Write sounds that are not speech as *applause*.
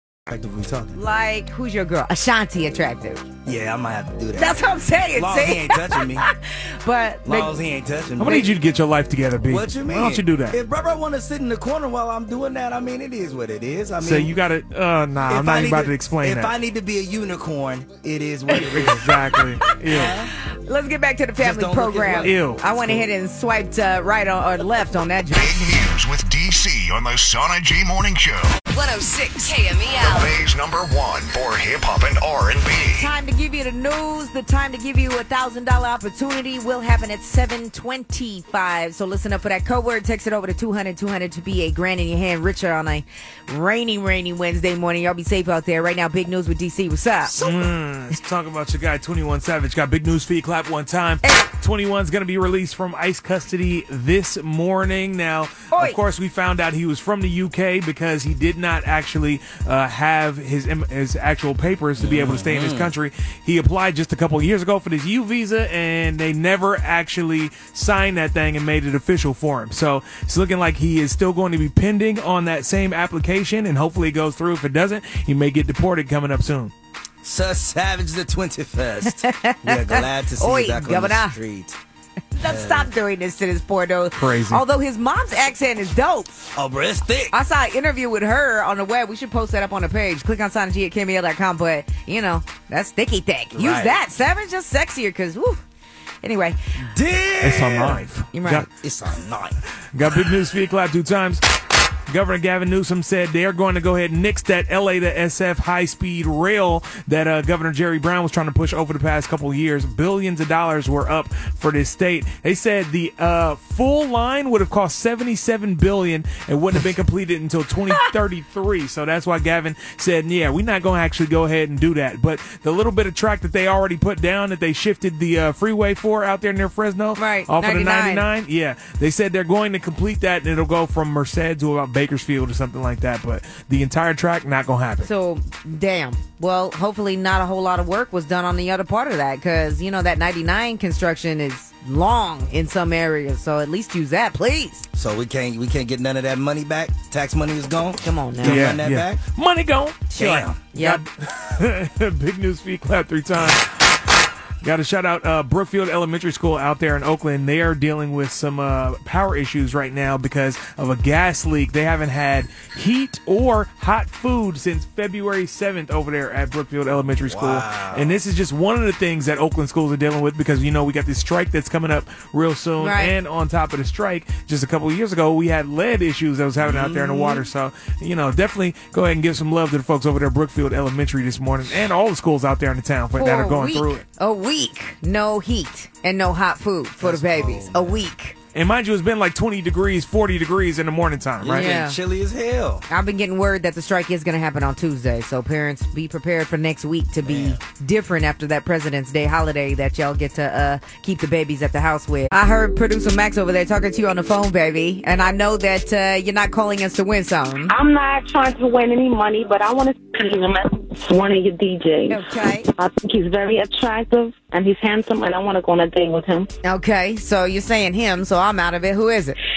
Attractively talking. Like, who's your girl? Ashanti attractive. Yeah, I might have to do that. That's what I'm saying. Long he see? ain't touching *laughs* me. But they- Long as he ain't touching I'm me. gonna need you to get your life together, B. What you mean? Why don't you do that? If brother want to sit in the corner while I'm doing that, I mean it is what it is. I mean, Say you gotta. Uh, nah, if I'm I not even need about to, explain If that. I need to be a unicorn, it is what it is. *laughs* exactly. Yeah. let's get back to the family don't look at program. what- Ew. I went ahead and swiped uh, right on, or left on that. joint. Big news with DC on the Sana G Morning Show. 106 KMEL. Bay's number one for hip hop and R&B. time to give you the news. The time to give you a thousand dollar opportunity will happen at seven twenty five. So listen up for that code word. Text it over to 200 200 to be a grand in your hand. Richard on a rainy, rainy Wednesday morning. Y'all be safe out there right now. Big news with DC. What's up? Let's talk about your guy, 21 Savage. Got big news for you. Clap one time. 21's going to be released from ICE custody this morning. Now, Oi. of course, we found out he was from the UK because he did not actually uh, have his im- his actual papers to be able to stay in his country. He applied just a couple of years ago for this U visa, and they never actually signed that thing and made it official for him. So it's looking like he is still going to be pending on that same application, and hopefully it goes through. If it doesn't, he may get deported coming up soon. Sir Savage the *laughs* 21st. We are glad to see Oi, you back on governor. the street. Let's stop doing this to this poor dude. Crazy. Although his mom's accent is dope. Oh, bro, it's thick. I saw an interview with her on the web. We should post that up on the page. Click on Sana G at KML.com. But, you know, that's thicky thick. Use Right. that. Savage is sexier because, woo. Anyway, Damn. It's on live. You're right. Got, It's a night. got big news for you. Clap two times. Governor Gavin Newsom said they are going to go ahead and nix that LA to SF high speed rail that uh, Governor Jerry Brown was trying to push over the past couple of years. Billions of dollars were up for this state. They said the uh, full line would have cost 77 billion and wouldn't have been completed until 2033. so that's why Gavin said, "Yeah, we're not going to actually go ahead and do that." But the little bit of track that they already put down that they shifted the uh, freeway for out there near Fresno, Right, off of the 99. 99. Yeah, they said they're going to complete that, and it'll go from Merced to about Bakersfield or something like that. But the entire track not gonna happen. So, damn. Well, hopefully, not a whole lot of work was done on the other part of that because, you know, that 99 construction is long in some areas. So, at least use that, please. So we can't we can't get none of that money back. Tax money is gone. Come on now. Can't run that back. money gone. Damn. Yep. *laughs* Big news feed clap three times. Got to shout out uh, Brookfield Elementary School out there in Oakland. They are dealing with some uh, power issues right now because of a gas leak. They haven't had heat or hot food since February 7th over there at Brookfield Elementary School. And this is just one of the things that Oakland schools are dealing with because, you know, we got this strike that's coming up real soon. Right. And on top of the strike, just a couple of years ago, we had lead issues that was happening out there in Mm-hmm. the water. So, you know, definitely go ahead and give some love to the folks over there at Brookfield Elementary this morning and all the schools out there in the town for, that For are a Oh, going week, through it. A week, no heat and no hot food for the babies. a week. And mind you, it's been like 20 degrees, 40 degrees in the morning time, right? Yeah. And chilly as hell. I've been getting word that the strike is going to happen on Tuesday. So, parents, be prepared for next week to be different after that President's Day holiday that y'all get to uh, keep the babies at the house with. I heard producer Max over there talking to you on the phone, baby. And I know that uh, you're not calling us to win something. I'm not trying to win any money, but I want to send a message to one of your DJs. Okay. I think he's very attractive and he's handsome, and I want to go on a date with him. Okay. So, you're saying him, so I'm out of it. Who is it? *laughs*